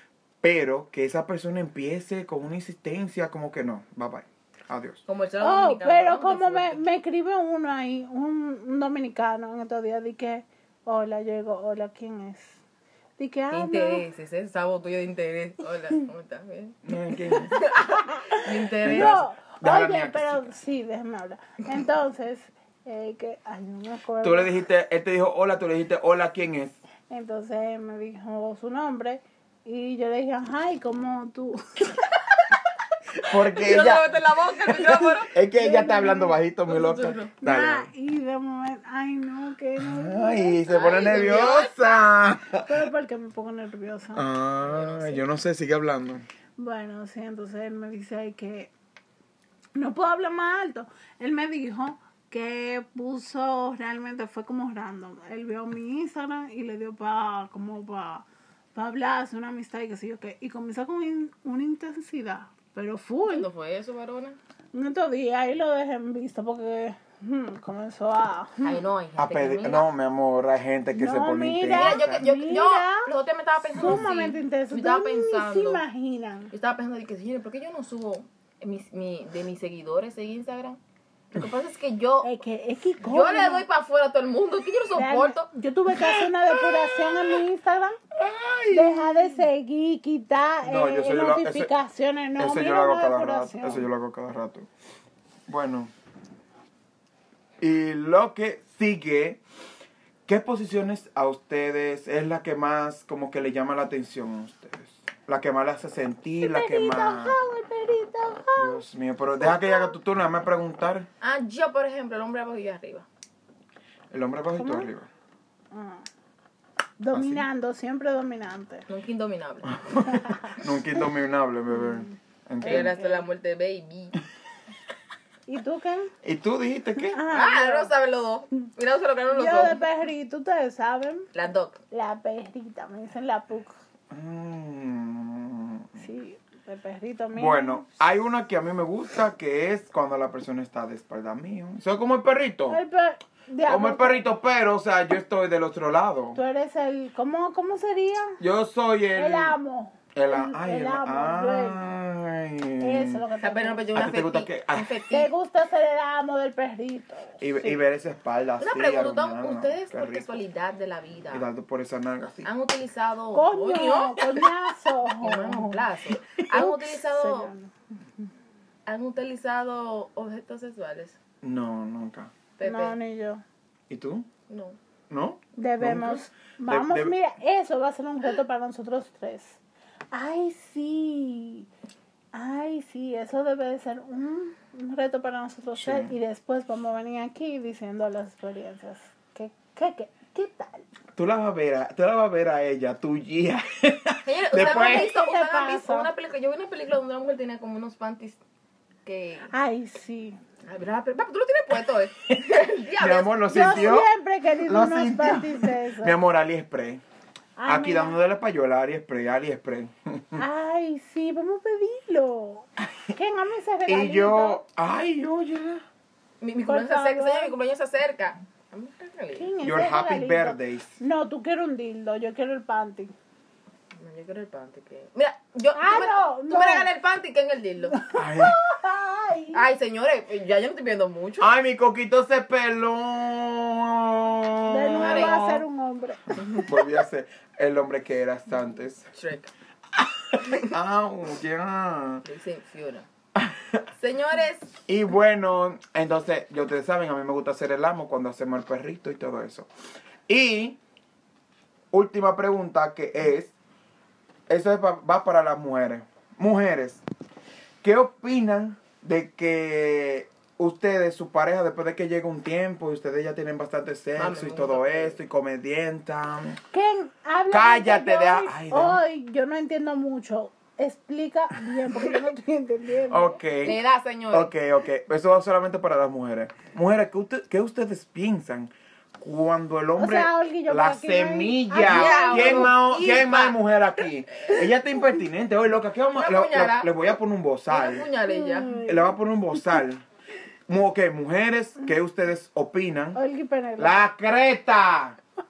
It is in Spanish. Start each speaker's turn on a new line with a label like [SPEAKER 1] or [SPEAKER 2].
[SPEAKER 1] pero que esa persona empiece con una insistencia, como que no, bye bye, adiós.
[SPEAKER 2] Como el chavo
[SPEAKER 3] Oh,
[SPEAKER 2] dominicano,
[SPEAKER 3] pero
[SPEAKER 2] ¿no?
[SPEAKER 3] como me,
[SPEAKER 2] fuerte.
[SPEAKER 3] me escribe uno ahí, un, un dominicano en estos días, di que, hola, llego, hola, ¿quién es? Di que,
[SPEAKER 2] ¿Qué
[SPEAKER 3] ah, no.
[SPEAKER 2] intereses? ¿eh? Sabo tuyo de interés. Hola, ¿cómo estás? Bien.
[SPEAKER 1] Mm, ¿quién?
[SPEAKER 2] De interés.
[SPEAKER 3] No,
[SPEAKER 1] Déjala
[SPEAKER 3] oye,
[SPEAKER 1] mía, que
[SPEAKER 3] pero sí, déjame hablar. Entonces, eh, que, ay, no me acuerdo.
[SPEAKER 1] Tú le dijiste, él te dijo hola, tú le dijiste hola, ¿quién es?
[SPEAKER 3] Entonces me dijo su nombre y yo le dije, ay, ¿cómo tú?
[SPEAKER 1] Porque
[SPEAKER 2] Yo no
[SPEAKER 1] ella,
[SPEAKER 2] te meto en la boca el micrófono.
[SPEAKER 1] Es que ella está hablando bajito, mi loca.
[SPEAKER 3] Nah,
[SPEAKER 1] Dale.
[SPEAKER 3] Ah, y de momento, ay, no, que no.
[SPEAKER 1] Ay, se pone
[SPEAKER 2] Ay,
[SPEAKER 1] nerviosa.
[SPEAKER 3] Pero porque me pongo nerviosa.
[SPEAKER 1] Ah, yo no sé, sigue hablando.
[SPEAKER 3] Bueno, sí, entonces él me dice ahí que no puedo hablar más alto. Él me dijo que puso realmente fue como random. Él vio mi Instagram y le dio para como para hablar, hacer una amistad y qué sé yo qué. Y comenzó con in- una intensidad, pero full.
[SPEAKER 2] ¿Cuándo fue eso, varona?
[SPEAKER 3] En otro día ahí lo dejé en visto porque hmm, comenzó a
[SPEAKER 2] Ay, no, hay gente
[SPEAKER 1] A
[SPEAKER 2] que
[SPEAKER 1] pedir,
[SPEAKER 2] mira.
[SPEAKER 1] Ah, pues, no, mi amor, hay gente que
[SPEAKER 3] No,
[SPEAKER 1] se pone
[SPEAKER 3] mira.
[SPEAKER 2] Mira,
[SPEAKER 1] intensa.
[SPEAKER 2] Ah, yo, yo, yo,
[SPEAKER 3] Mira.
[SPEAKER 2] los otros me estaba pensando así.
[SPEAKER 3] sumamente intenso.
[SPEAKER 2] Yo estaba
[SPEAKER 3] Ustedes ni
[SPEAKER 2] pensando.
[SPEAKER 3] se
[SPEAKER 2] Yo
[SPEAKER 3] imaginan.
[SPEAKER 2] estaba pensando, de que, señores, ¿por qué yo no subo mis, mi, de mis seguidores en Instagram? Lo que pasa es que yo,
[SPEAKER 3] Es que, es que
[SPEAKER 2] yo le
[SPEAKER 3] coño.
[SPEAKER 2] doy para afuera a todo el mundo. Que yo no soporto.
[SPEAKER 3] Yo tuve que hacer una depuración en mi Instagram. Deja de seguir, quitar
[SPEAKER 1] No,
[SPEAKER 3] eh,
[SPEAKER 1] yo soy la- ese-
[SPEAKER 3] notificaciones. no,
[SPEAKER 1] Eso
[SPEAKER 3] mira
[SPEAKER 1] yo lo hago
[SPEAKER 3] una
[SPEAKER 1] cada rato.
[SPEAKER 3] depuración.
[SPEAKER 1] Eso yo lo hago cada rato. Bueno. Y lo que sigue, ¿qué posiciones a ustedes es la que más como que le llama la atención a ustedes? La que más le hace sentir, la que
[SPEAKER 3] Perito,
[SPEAKER 1] más...
[SPEAKER 3] Howard, perito, Howard.
[SPEAKER 1] Dios mío, pero deja que haga tu turno, déjame preguntar.
[SPEAKER 2] Ah, yo, por ejemplo, el hombre abajo y arriba.
[SPEAKER 1] El hombre abajo y tú
[SPEAKER 3] ¿Cómo?
[SPEAKER 1] arriba.
[SPEAKER 3] Ah. Dominando, siempre dominante.
[SPEAKER 2] Nunca indominable.
[SPEAKER 1] Ah, Nunca indominable, bebé.
[SPEAKER 2] Era
[SPEAKER 1] Entiendo.
[SPEAKER 2] hasta la muerte, baby.
[SPEAKER 3] ¿Y tú qué?
[SPEAKER 1] ¿Y tú dijiste qué?
[SPEAKER 2] Ah,
[SPEAKER 3] yo-
[SPEAKER 2] no saben los dos. Mira, no se lo crearon los
[SPEAKER 3] Yo de
[SPEAKER 2] dos.
[SPEAKER 3] perrito, ustedes saben.
[SPEAKER 2] Las dos.
[SPEAKER 3] La perrita, me dicen la puc.
[SPEAKER 1] Mm.
[SPEAKER 3] Sí, de perrito mío.
[SPEAKER 1] Bueno, hay una que a mí me gusta que es cuando la persona está de espalda mío. Soy como el perrito.
[SPEAKER 3] El per-
[SPEAKER 1] Como
[SPEAKER 3] diablo,
[SPEAKER 1] el perrito, pero, o sea, yo estoy del otro lado.
[SPEAKER 3] Tú eres el. ¿Cómo, cómo sería?
[SPEAKER 1] Yo soy el.
[SPEAKER 3] El amo.
[SPEAKER 1] El, a- ay,
[SPEAKER 3] el
[SPEAKER 1] el-
[SPEAKER 3] amo, el dueño.
[SPEAKER 1] ay.
[SPEAKER 3] Eso es lo que
[SPEAKER 2] Ah, pero no, pues,
[SPEAKER 3] te
[SPEAKER 2] pero yo una
[SPEAKER 1] ¿A ti te gusta
[SPEAKER 2] feti-
[SPEAKER 1] que-
[SPEAKER 2] un
[SPEAKER 1] ah.
[SPEAKER 2] fetiche.
[SPEAKER 3] Te gusta ser el amo del perrito.
[SPEAKER 1] Y, y ver esa espalda
[SPEAKER 2] Una
[SPEAKER 1] así,
[SPEAKER 2] pregunta,
[SPEAKER 1] arruinada,
[SPEAKER 2] ustedes
[SPEAKER 1] qué
[SPEAKER 2] por
[SPEAKER 1] rico.
[SPEAKER 2] casualidad de la vida
[SPEAKER 1] Y dando por esa nalga así.
[SPEAKER 2] han utilizado
[SPEAKER 3] Oh, Coño,
[SPEAKER 2] Coño,
[SPEAKER 3] coñazo.
[SPEAKER 2] hermano, plazo. han
[SPEAKER 3] Ups,
[SPEAKER 2] utilizado
[SPEAKER 3] señor.
[SPEAKER 2] han utilizado objetos sexuales.
[SPEAKER 1] No, nunca.
[SPEAKER 2] Pepe.
[SPEAKER 3] No,
[SPEAKER 2] No.
[SPEAKER 3] ni yo.
[SPEAKER 1] ¿Y tú? ¿No?
[SPEAKER 3] Debemos.
[SPEAKER 1] Nunca. De-
[SPEAKER 3] Vamos,
[SPEAKER 1] de-
[SPEAKER 3] mira, eso va a ser un reto para nosotros tres. Ay, sí. Ay, sí, eso debe de ser un, un reto para nosotros
[SPEAKER 1] Sí.
[SPEAKER 3] tres. Y después vamos a venir aquí diciendo las experiencias. ¿Qué, qué, qué, qué tal?
[SPEAKER 1] Tú la vas a ver a, tú la vas a, ver a ella, tu guía.
[SPEAKER 2] Señores, ustedes
[SPEAKER 1] Después-
[SPEAKER 2] han visto,
[SPEAKER 3] ¿Qué
[SPEAKER 2] ustedes
[SPEAKER 3] te
[SPEAKER 2] han visto
[SPEAKER 3] pasa?
[SPEAKER 2] una película, yo vi una película donde una mujer tenía como unos panties que
[SPEAKER 1] Ah.
[SPEAKER 3] Ay, sí.
[SPEAKER 2] Ay, mira, pero, papi, tú lo tienes puesto, eh.
[SPEAKER 1] Mi
[SPEAKER 2] Diablo.
[SPEAKER 1] amor, ¿lo
[SPEAKER 3] Yo
[SPEAKER 1] sintió?
[SPEAKER 3] siempre he querido
[SPEAKER 1] Lo
[SPEAKER 3] unos
[SPEAKER 1] sintió.
[SPEAKER 3] parties de eso.
[SPEAKER 1] Mi amor, AliExpress.
[SPEAKER 3] Ay,
[SPEAKER 1] Aquí
[SPEAKER 3] mira.
[SPEAKER 1] dándole la payola, AliExpress, AliExpress.
[SPEAKER 3] Ay, sí, vamos a pedirlo. ¿Quién ama ese regalito?
[SPEAKER 1] y yo, ay, oye.
[SPEAKER 2] mi, mi
[SPEAKER 3] Por
[SPEAKER 2] cumpleaños se acerca,
[SPEAKER 3] favor.
[SPEAKER 2] señor, mi cumpleaños se acerca. A mí me regale.
[SPEAKER 3] ¿Quién es
[SPEAKER 1] Your
[SPEAKER 3] ese
[SPEAKER 1] happy
[SPEAKER 3] regalito?
[SPEAKER 1] birthdays.
[SPEAKER 3] No, tú quieres un dildo, yo quiero el panty.
[SPEAKER 2] No, yo quiero el panty que. Mira, yo.
[SPEAKER 3] Ah,
[SPEAKER 2] tú me,
[SPEAKER 3] no,
[SPEAKER 2] tú
[SPEAKER 3] no.
[SPEAKER 2] me regalas el panty que en el dildo.
[SPEAKER 1] Ay,
[SPEAKER 3] Ay.
[SPEAKER 1] Ah,
[SPEAKER 2] Ay, señores, eh, ya yo no estoy viendo mucho.
[SPEAKER 1] ay, mi coquito se peló.
[SPEAKER 3] De nuevo
[SPEAKER 2] Ay.
[SPEAKER 3] va a ser un hombre.
[SPEAKER 1] Volví a ser el hombre que eras antes.
[SPEAKER 2] Shrek,
[SPEAKER 1] Au, ya.
[SPEAKER 2] le dicen Fiona. Señores,
[SPEAKER 1] Y bueno, entonces, ya ustedes saben, a mí me gusta hacer el amo cuando hacemos el perrito y todo eso. Y última pregunta que es, eso es pa- va para las mujeres. Mujeres, ¿qué opinan de que ustedes, su pareja, después de que llega un tiempo y ustedes ya tienen bastante sexo
[SPEAKER 2] Mami,
[SPEAKER 1] y
[SPEAKER 2] me
[SPEAKER 1] todo
[SPEAKER 2] gusta.
[SPEAKER 1] esto y comedientan?
[SPEAKER 3] ¿Quién habla?
[SPEAKER 1] Cállate,
[SPEAKER 3] de
[SPEAKER 1] deja-
[SPEAKER 3] hoy,
[SPEAKER 1] ay, deja.
[SPEAKER 3] hoy yo no entiendo mucho. Explica bien, porque yo no estoy entendiendo.
[SPEAKER 1] Ok.
[SPEAKER 2] le da, señores.
[SPEAKER 1] Ok, ok. Eso va solamente para las mujeres. Mujeres, ¿qué, usted- qué ustedes piensan cuando el hombre...
[SPEAKER 3] sea, Olga y yo,
[SPEAKER 1] la
[SPEAKER 3] pero aquí no hay-
[SPEAKER 1] semilla.
[SPEAKER 2] aquí hay
[SPEAKER 1] ¿Quién, más,
[SPEAKER 2] bronquita.
[SPEAKER 1] ¿Quién más mujer aquí? Ella está impertinente hoy, loca. ¿Qué vamos a-
[SPEAKER 2] Una
[SPEAKER 1] le-
[SPEAKER 2] puñalada.
[SPEAKER 1] le- le voy a poner un
[SPEAKER 2] Una
[SPEAKER 1] bozal.
[SPEAKER 2] puñalilla.
[SPEAKER 1] Le voy a poner un bozal. Mu- Ok, mujeres, ¿qué ustedes opinan?
[SPEAKER 3] Olga y Penélope.
[SPEAKER 1] La creta.